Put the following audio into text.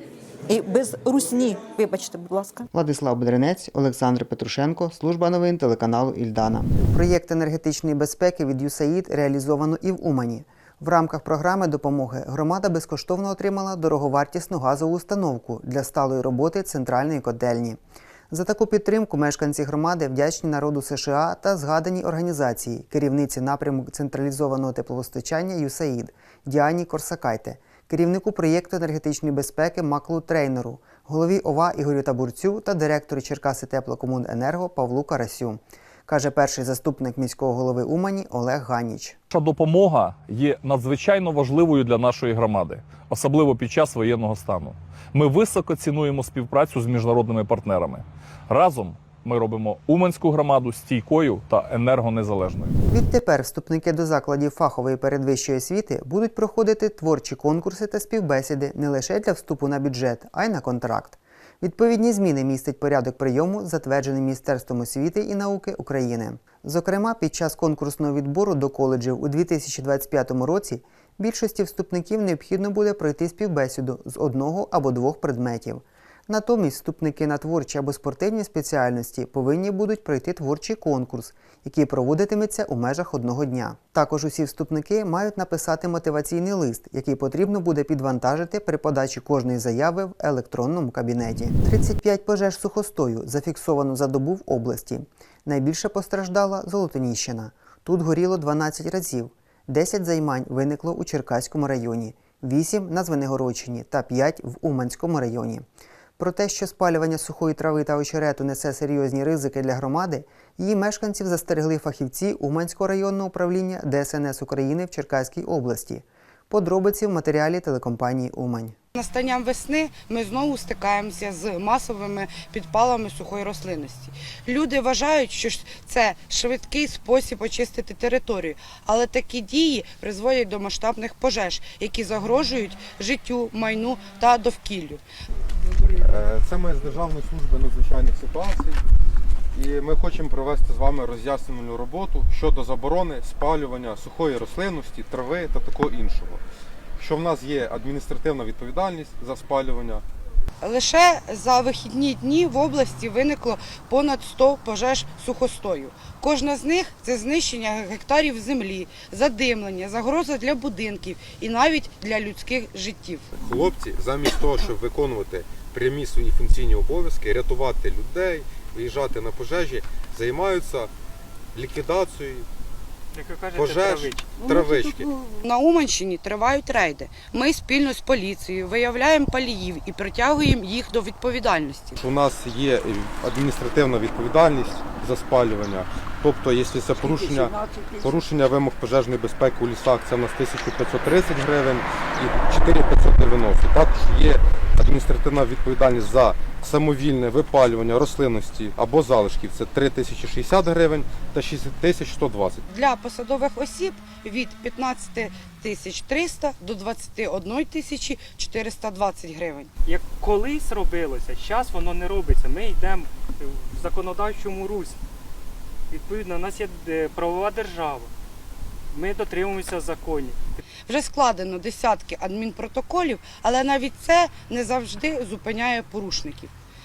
і без русні. Вибачте, будь ласка. Владислав Бедренець, Олександр Петрушенко, служба новин телеканалу Ільдана. Проєкт енергетичної безпеки від USAID реалізовано і в Умані. В рамках програми допомоги громада безкоштовно отримала дороговартісну газову установку для сталої роботи центральної котельні. За таку підтримку мешканці громади вдячні народу США та згаданій організації, керівниці напряму централізованого теплопостачання USAID Діані Корсакайте, керівнику проєкту енергетичної безпеки Маклу Трейнеру, голові ОВА Ігорю Табурцю та директору Черкаси Теплокомуненерго Павлу Карасю, каже перший заступник міського голови Умані Олег Ганіч. Наша допомога є надзвичайно важливою для нашої громади, особливо під час воєнного стану. Ми високо цінуємо співпрацю з міжнародними партнерами. Разом ми робимо Уманську громаду стійкою та енергонезалежною. Відтепер вступники до закладів фахової передвищої освіти будуть проходити творчі конкурси та співбесіди не лише для вступу на бюджет, а й на контракт. Відповідні зміни містить порядок прийому, затверджений Міністерством освіти і науки України. Зокрема, під час конкурсного відбору до коледжів у 2025 році більшості вступників необхідно буде пройти співбесіду з одного або двох предметів. Натомість вступники на творчі або спортивні спеціальності повинні будуть пройти творчий конкурс, який проводитиметься у межах одного дня. Також усі вступники мають написати мотиваційний лист, який потрібно буде підвантажити при подачі кожної заяви в електронному кабінеті. 35 пожеж сухостою зафіксовано за добу в області. Найбільше постраждала Золотоніщина. Тут горіло 12 разів. 10 займань виникло у Черкаському районі, 8 на Звенигородчині та 5 в Уманському районі. Про те, що спалювання сухої трави та очерету несе серйозні ризики для громади, її мешканців застерегли фахівці Уманського районного управління ДСНС України в Черкаській області. Подробиці в матеріалі телекомпанії Умань. Настанням весни ми знову стикаємося з масовими підпалами сухої рослинності. Люди вважають, що ж це швидкий спосіб очистити територію, але такі дії призводять до масштабних пожеж, які загрожують життю, майну та довкіллю. Е, Це ми з Державної служби надзвичайних ситуацій. І ми хочемо провести з вами роз'яснювальну роботу щодо заборони спалювання сухої рослинності, трави та такого іншого. Що в нас є адміністративна відповідальність за спалювання, Лише за вихідні дні в області виникло понад 100 пожеж сухостою. Кожна з них це знищення гектарів землі, задимлення, загроза для будинків і навіть для людських життів. хлопці, замість того, щоб виконувати прямі свої функційні обов'язки, рятувати людей, виїжджати на пожежі, займаються ліквідацією пожеж, травички. На Уманщині тривають рейди. Ми спільно з поліцією виявляємо паліїв і притягуємо їх до відповідальності. У нас є адміністративна відповідальність за спалювання. Тобто, якщо це порушення, порушення вимог пожежної безпеки у лісах, це у нас 1530 гривень і 4590. Також є адміністративна відповідальність за самовільне випалювання рослинності або залишків це 3060 гривень та 6120. Для посадових осіб від 15 тисяч 300 до 21 тисячі 420 гривень. як колись робилося, зараз воно не робиться. Ми йдемо в законодавчому русі. Відповідно, у нас є е, правова держава. Ми дотримуємося законів. Вже складено десятки адмінпротоколів, але навіть це не завжди зупиняє порушників.